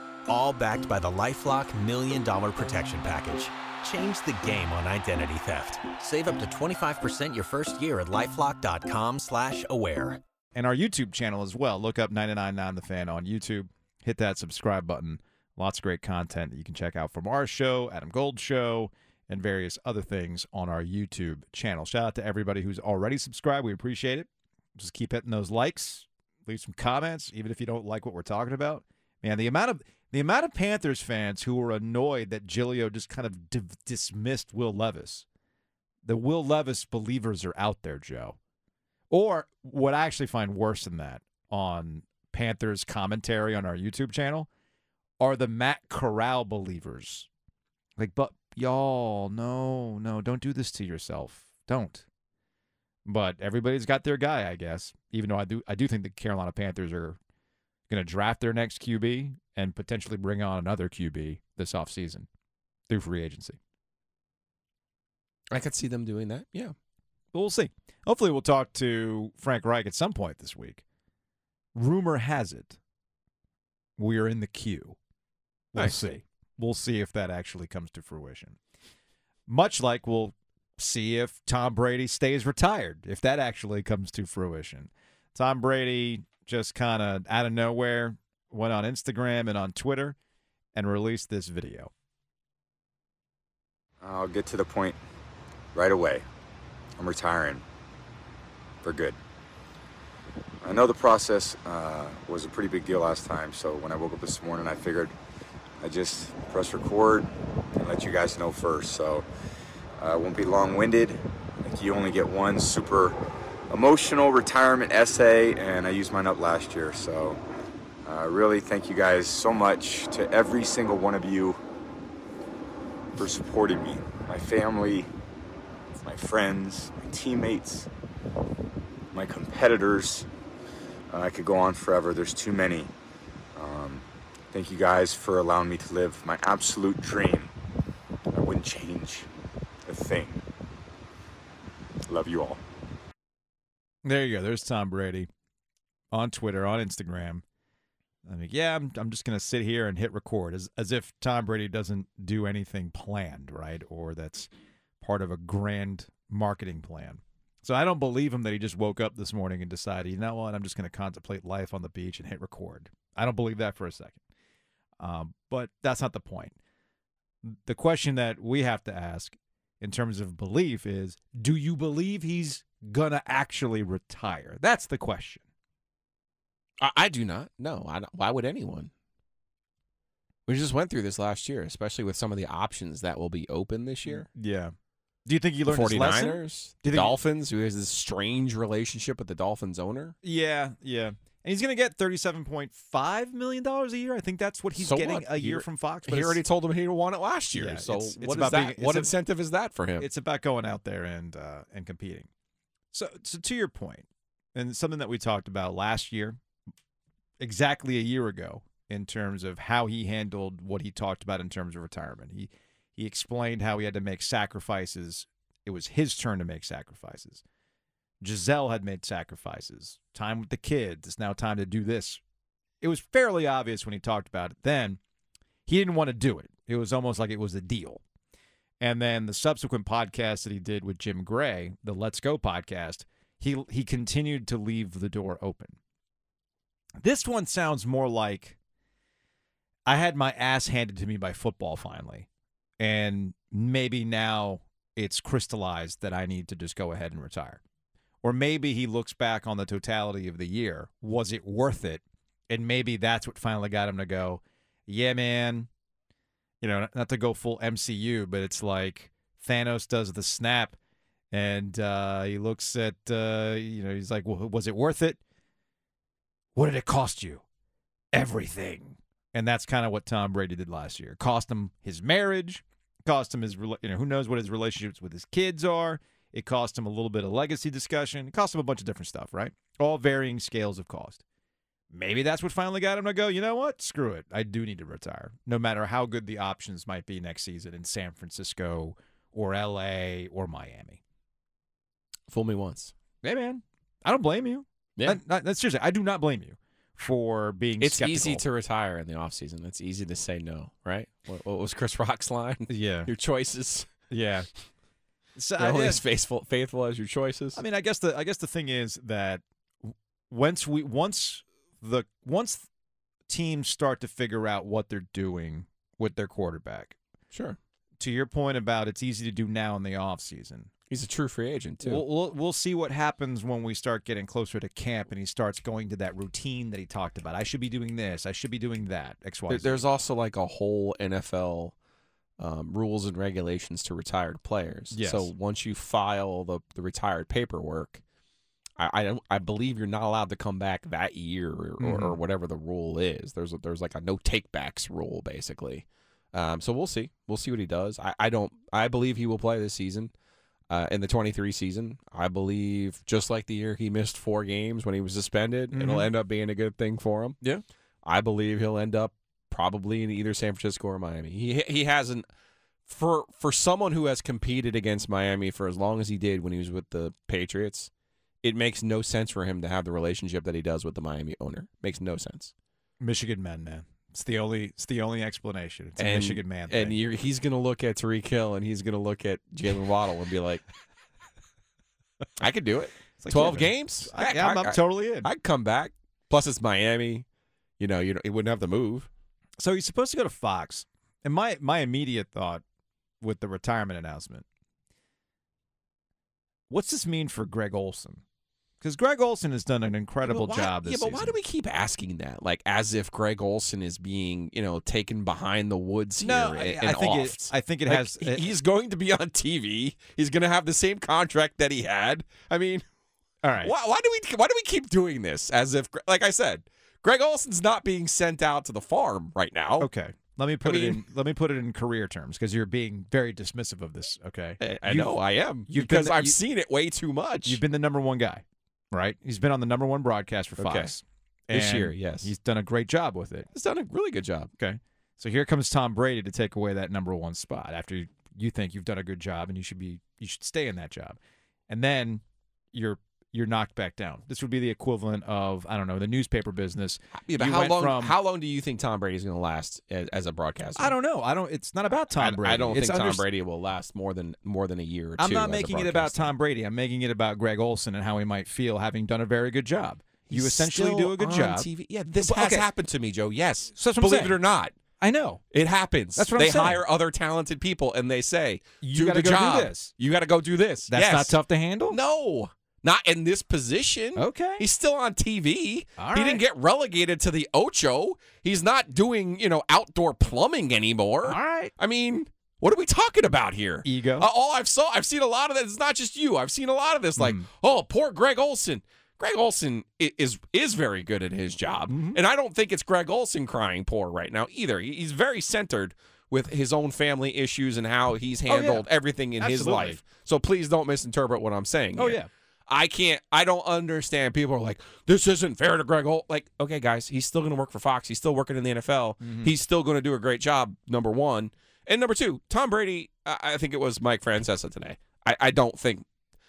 All backed by the LifeLock Million Dollar Protection Package. Change the game on identity theft. Save up to 25% your first year at LifeLock.com slash aware. And our YouTube channel as well. Look up 999 The Fan on YouTube. Hit that subscribe button. Lots of great content that you can check out from our show, Adam Gold Show, and various other things on our YouTube channel. Shout out to everybody who's already subscribed. We appreciate it. Just keep hitting those likes, leave some comments, even if you don't like what we're talking about. Man, the amount of the amount of Panthers fans who were annoyed that Giglio just kind of d- dismissed Will Levis. The Will Levis believers are out there, Joe. Or what I actually find worse than that on Panthers commentary on our YouTube channel are the Matt Corral believers. Like, but y'all, no, no, don't do this to yourself. Don't. But everybody's got their guy, I guess. Even though I do I do think the Carolina Panthers are gonna draft their next QB and potentially bring on another QB this offseason through free agency. I could see them doing that. Yeah. But we'll see. Hopefully, we'll talk to Frank Reich at some point this week. Rumor has it we are in the queue. We'll Nice. see. We'll see if that actually comes to fruition. Much like we'll see if Tom Brady stays retired, if that actually comes to fruition. Tom Brady just kind of out of nowhere went on Instagram and on Twitter and released this video. I'll get to the point right away. I'm retiring for good. I know the process uh, was a pretty big deal last time, so when I woke up this morning, I figured I'd just press record and let you guys know first. So uh, won't be long winded. Like you only get one super emotional retirement essay, and I used mine up last year. So uh, really, thank you guys so much to every single one of you for supporting me, my family, my friends, my teammates, my competitors. Uh, I could go on forever. There's too many. Um, thank you guys for allowing me to live my absolute dream. I wouldn't change a thing. Love you all. There you go. There's Tom Brady on Twitter, on Instagram. I mean, yeah, I'm, I'm just going to sit here and hit record as, as if Tom Brady doesn't do anything planned, right? Or that's part of a grand marketing plan. So I don't believe him that he just woke up this morning and decided, you know what, I'm just going to contemplate life on the beach and hit record. I don't believe that for a second. Um, but that's not the point. The question that we have to ask in terms of belief is do you believe he's going to actually retire? That's the question. I, I do not. No. I don't, why would anyone? We just went through this last year, especially with some of the options that will be open this year. Yeah. Do you think he learned his lesson? 49ers, Do you the think- Dolphins, who has this strange relationship with the Dolphins owner. Yeah, yeah. And he's going to get $37.5 million a year. I think that's what he's So getting what? a He year from Fox. But he already told him he won it last year. Yeah, so it's- it's what is about that? being- it's what a- incentive is that for him? It's about going out there and uh, and competing. So, so to your point, and something that we talked about last year, exactly a year ago, in terms of how he handled what he talked about in terms of retirement. He he explained how he had to make sacrifices. It was his turn to make sacrifices. Gisele had made sacrifices. Time with the kids. It's now time to do this. It was fairly obvious when he talked about it then. He didn't want to do it. It was almost like it was a deal. And then the subsequent podcast that he did with Jim Gray, the Let's Go podcast, he he continued to leave the door open. This one sounds more like I had my ass handed to me by football finally. And maybe now it's crystallized that I need to just go ahead and retire. Or maybe he looks back on the totality of the year. Was it worth it? And maybe that's what finally got him to go, yeah, man, you know, not to go full MCU, but it's like Thanos does the snap and uh, he looks at, uh, you know, he's like, well, was it worth it? What did it cost you? Everything. And that's kind of what Tom Brady did last year. Cost him his marriage, cost him his, you know, who knows what his relationships with his kids are. It cost him a little bit of legacy discussion. It cost him a bunch of different stuff, right? All varying scales of cost. Maybe that's what finally got him to go, you know what? Screw it. I do need to retire. No matter how good the options might be next season in San Francisco or LA or Miami. Fool me once. Hey, man, I don't blame you. Yeah. I, seriously, I do not blame you for being It's skeptical. easy to retire in the offseason. It's easy to say no, right? What, what was Chris Rock's line? Yeah. Your choices. Yeah. So, You're only as faithful, faithful as your choices. I mean, I guess the I guess the thing is that once we once the once teams start to figure out what they're doing with their quarterback. sure. To your point about it's easy to do now in the off season. He's a true free agent, too. We'll, we'll we'll see what happens when we start getting closer to camp and he starts going to that routine that he talked about. I should be doing this. I should be doing that. X Y. There- There's also like a whole NFL um, rules and regulations to retired players. Yes. So once you file the, the retired paperwork, I, I don't- I believe you're not allowed to come back that year or, or, or whatever the rule is. There's a, there's like a no takebacks rule basically. Um, so we'll see. We'll see what he does. I, I don't. I believe he will play this season. Uh, in the 23 season, I believe just like the year he missed four games when he was suspended, it'll Mhm. end up being a good thing for him. Yeah. I believe he'll end up probably in either San Francisco or Miami. He he hasn't for for someone who has competed against Miami for as long as he did when he was with the Patriots. It makes no sense for him to have the relationship that he does with the Miami owner. Makes no sense. Michigan men, man. It's the only it's the only explanation. It's a And- Michigan man. And he's going to look at Tyreek Hill and he's going to look at Jaylen Waddle and be like, "I could do it. It's like, Twelve yeah, games. I, yeah, I'm, I- I'm I- totally in. I'd come back. Plus, it's Miami. You know, you know, he wouldn't have to move. So he's supposed to go to Fox. And my my immediate thought with the retirement announcement, what's this mean for Greg Olsen? Because Greg Olsen has done an incredible why- job this Yeah, but why do we keep asking that? Like as if Greg Olsen is being, you know, taken behind the woods here No, I, and I think offed. it. I think it Like, has. he- he's going to be on TV. He's going to have the same contract that he had. I mean, all right. why, why do we why do we keep doing this? As if, like I said, Greg Olsen's not being sent out to the farm right now. Okay. Let me put it mean- in. Let me put it in career terms because you're being very dismissive of this. Okay. I, I know I am you've because the- I've you- seen it way too much. You've been the number one guy, right? He's been on the number one broadcast for Okay. Fox This year, yes. He's done a great job with it. He's done a really good job. Okay. So here comes Tom Brady to take away that number one spot after you- you think you've done a good job and you should be you should stay in that job. And then you're you're knocked back down. This would be the equivalent of I don't know the newspaper business. Yeah, but You how long? from- how long do you think Tom Brady's going to last as, as a broadcaster? I don't know. I don't. It's not about Tom I, Brady. I don't It's think Tom Brady will last more than more than a year or two. I'm not making it about. Tom Brady. I'm making it about Greg Olsen and how he might feel having done a very good job. You He's essentially still do a good job. TV. Yeah, this But- has okay. happened to me, Joe. Yes, So I'm believe it or not, I know. it happens. That's what I'm they saying. hire other talented people and they say, You "Do gotta the go do this." You got to go do this." That's Yes. not tough to handle. No, not in this position. Okay. He's still on TV. He didn't get relegated to the Ocho. He's not doing, you know, outdoor plumbing anymore. All right. I mean, what are we talking about here? Ego. Uh, all I've saw, I've seen a lot of that. It's not just you. I've seen a lot of this. Like, Mm. oh, poor Greg Olsen. Greg Olsen is is very good at his job, Mhm. and I don't think it's Greg Olsen crying poor right now either. He's very centered with his own family issues and how he's Oh, yeah. handled everything in his life. So please don't misinterpret what I'm saying. Oh here. yeah. I can't. I don't understand. People are like, "This isn't fair to Greg." Holt. Like, okay, guys, he's still going to work for Fox. He's still working in the NFL. Mm-hmm. He's still going to do a great job. Number one, and number two, Tom Brady. I, I think it was Mike Francesa today. I, I don't think.